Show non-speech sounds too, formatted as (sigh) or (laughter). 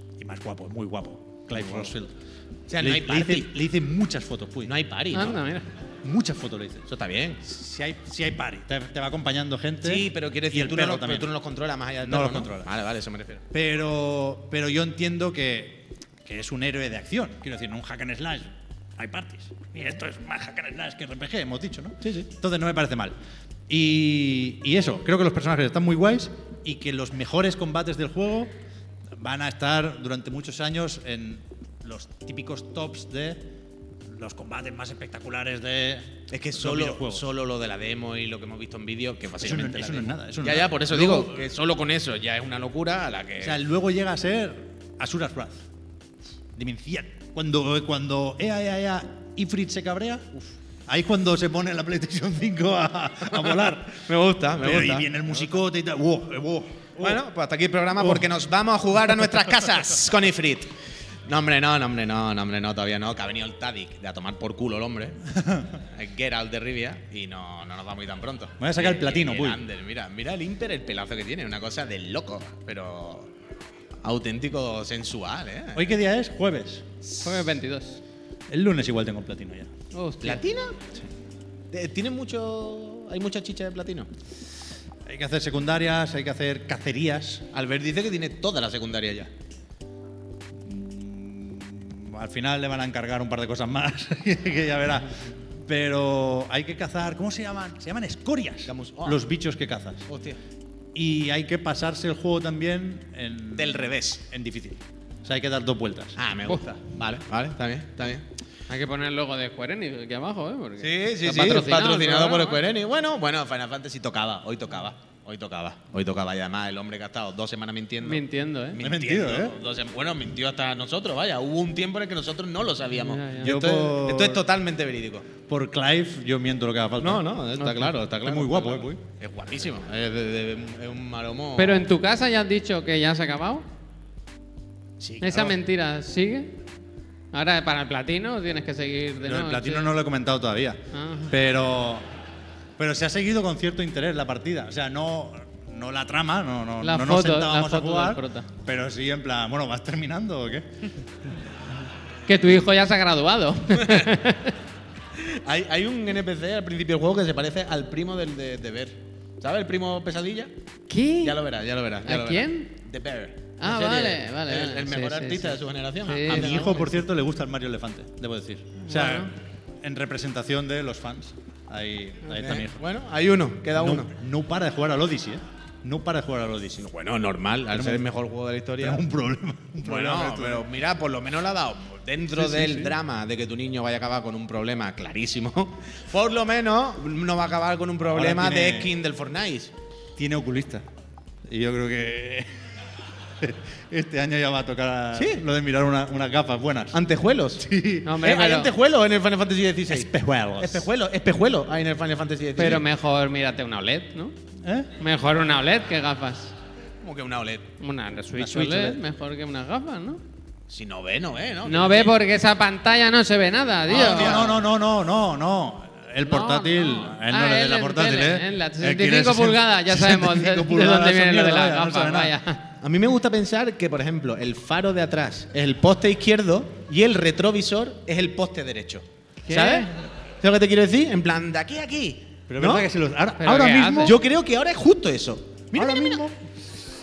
y más guapo, es muy guapo. Clive Rossfield. O sea, no hay party. hice, le hice muchas fotos, pues. No hay pari, ¿no? Anda, mira. muchas fotos le hice. Eso está bien. Si hay, si hay party, te, te va acompañando gente. Sí, pero quiere y decir, el tú no, perro los, pero también. tú no los controlas más allá del No perro, los controlas. Vale, vale, eso me refiero. Pero, pero yo entiendo que, que es un héroe de acción. Quiero decir, no un hack and slash hay parties. Y esto es más hack and slash que RPG, hemos dicho, ¿no? Sí, sí. Entonces no me parece mal. Y, y eso, creo que los personajes están muy guays y que los mejores combates del juego van a estar durante muchos años en los típicos tops de los combates más espectaculares de Es que los solo, videojuegos. solo lo de la demo y lo que hemos visto en vídeo, que Eso no, básicamente. la eso no es demo. nada. Eso no ya, es ya, nada. por eso Luego, digo que solo con eso ya es una locura a la que. O sea, luego llega a ser Asuras Wrath. Demencial. Cuando, cuando ea, ea, ea, Ifrit se cabrea, uf, ahí es cuando se pone la PlayStation 5 a, a volar. (laughs) me gusta, me Pero gusta. y viene el musicote y tal. Wow, eh, wow, wow. Bueno, pues hasta aquí el programa porque nos vamos a jugar a (laughs) nuestras casas con Ifrit. No, hombre, no, no, hombre, no, no, hombre, no, todavía no, que ha venido el Tadic de a tomar por culo el (laughs) hombre, el Geralt de Rivia, y no, no nos vamos a ir tan pronto. Voy a sacar el Y- platino, y puy. el Ander, mira, mira el Inter, el pelazo que tiene, una cosa de loco, pero auténtico sensual, ¿eh? ¿Hoy qué día es? Jueves. Jueves 22. El lunes igual tengo platino ya. Hostia. ¿Platino? Eh, ¿Tiene mucho, hay mucha chicha de platino? Hay que hacer secundarias, hay que hacer cacerías. Albert dice que tiene toda la secundaria ya. Mm, Al final le van a encargar un par de cosas más, (laughs) que ya verá. Pero hay que cazar, ¿cómo se llaman? Se llaman escorias. Llamus- ah. Los bichos que cazas. Hostia. Y hay que pasarse el juego también en, Del revés. en difícil. O sea, hay que dar dos vueltas. Oh. Ah, me gusta. Vale, vale, está bien, está bien. Hay que poner el logo de Square Enix aquí abajo, ¿eh? Porque Sí, sí, está sí. Patrocinado, por el programa, Square Enix. Bueno, bueno, Final Fantasy tocaba, hoy tocaba, hoy tocaba, hoy tocaba. Y además el hombre que ha estado dos semanas mintiendo. Mintiendo, ¿eh? He mentido, ¿eh? dos sem- bueno, mintió hasta nosotros, vaya. Hubo un tiempo en el que nosotros no lo sabíamos. Ya, ya. Yo esto, Yo por- es, esto es totalmente verídico. Por Clive, yo miento lo que haga falta. no, está claro, está claro, está eh. claro. Es guapísimo. Es, de- de- es un maromo. Pero en tu casa ya has dicho que ya se ha acabado. Sí, Esa claro. mentira sigue. Ahora para el platino tienes que seguir de No, el noche. platino no lo he comentado todavía. Ah. Pero, pero se ha seguido con cierto interés la partida. O sea, no, no la trama, no, no, La no foto- nos sentábamos la a foto del prota. jugar. Pero sí, en plan, bueno, ¿vas terminando o qué? (laughs) Que tu hijo ya se ha graduado. (laughs) Hay, hay un NPC al principio del juego que se parece al primo del de, de Bear. ¿Sabes? El primo pesadilla. ¿Qué? Ya lo verás, ya lo verás. ya ¿A lo verás. quién? The Bear. Ah, La vale, serie. vale, El, vale. el Sí, mejor sí, artista sí. de su generación. Sí, Ah, A sí, mi sí. mira, hijo, por cierto, le gusta el Mario Elefante, debo decir. O sea, Bueno. en representación de los fans. Ahí, ahí está mi hijo. Bueno, hay uno, queda no, uno. no para de jugar al Odyssey, ¿eh? No para de jugar al Odyssey. Bueno, normal, al ser el mejor juego de la historia. Tengo un problema. un problema Bueno, esto. pero mira, por lo menos le ha dado. Dentro Sí, sí, del sí. drama de que tu niño vaya a acabar con un problema clarísimo, (laughs) por lo menos no va a acabar con un problema tiene- de skin del Fortnite. Tiene oculista. Y yo creo que (laughs) este año ya va a tocar a- ¿Sí? lo de mirar una- unas gafas buenas. Antejuelos. No, hombre, Eh, hay pero- antejuelos en el Final Fantasy XVI. Espejuelos. Espejuelos, espejuelos hay en el Final Fantasy XVI. Pero mejor mírate una OLED, ¿no? ¿Eh? Mejor una OLED que gafas. Como que una E OLED. Una Switch, E Switch OLED, OLED. mejor que unas gafas, ¿no? Si no ve, no ve, ¿no? No ve (laughs) porque esa pantalla no se ve nada, tío. No, no, no, no, no, no, no. El No, portátil. no. Él no Ah, le dé él la en portátil, tele, ¿eh? en la Él quiere 65 pulgadas, ya sabemos de- 65 de dónde esa viene lo de las mierda, vaya, no gafas, sabe nada. vaya. A mí me gusta pensar que, por ejemplo, el faro de atrás es el poste izquierdo y el retrovisor es el poste derecho. ¿Qué? ¿Sabes? ¿Sabes lo que te quiero decir? En plan, de aquí a aquí. Pero ¿no? verdad que si los- ahora, ¿Pero ahora qué mismo. hace? Yo creo que ahora es justo eso. Mira, ahora mira, mira. mismo.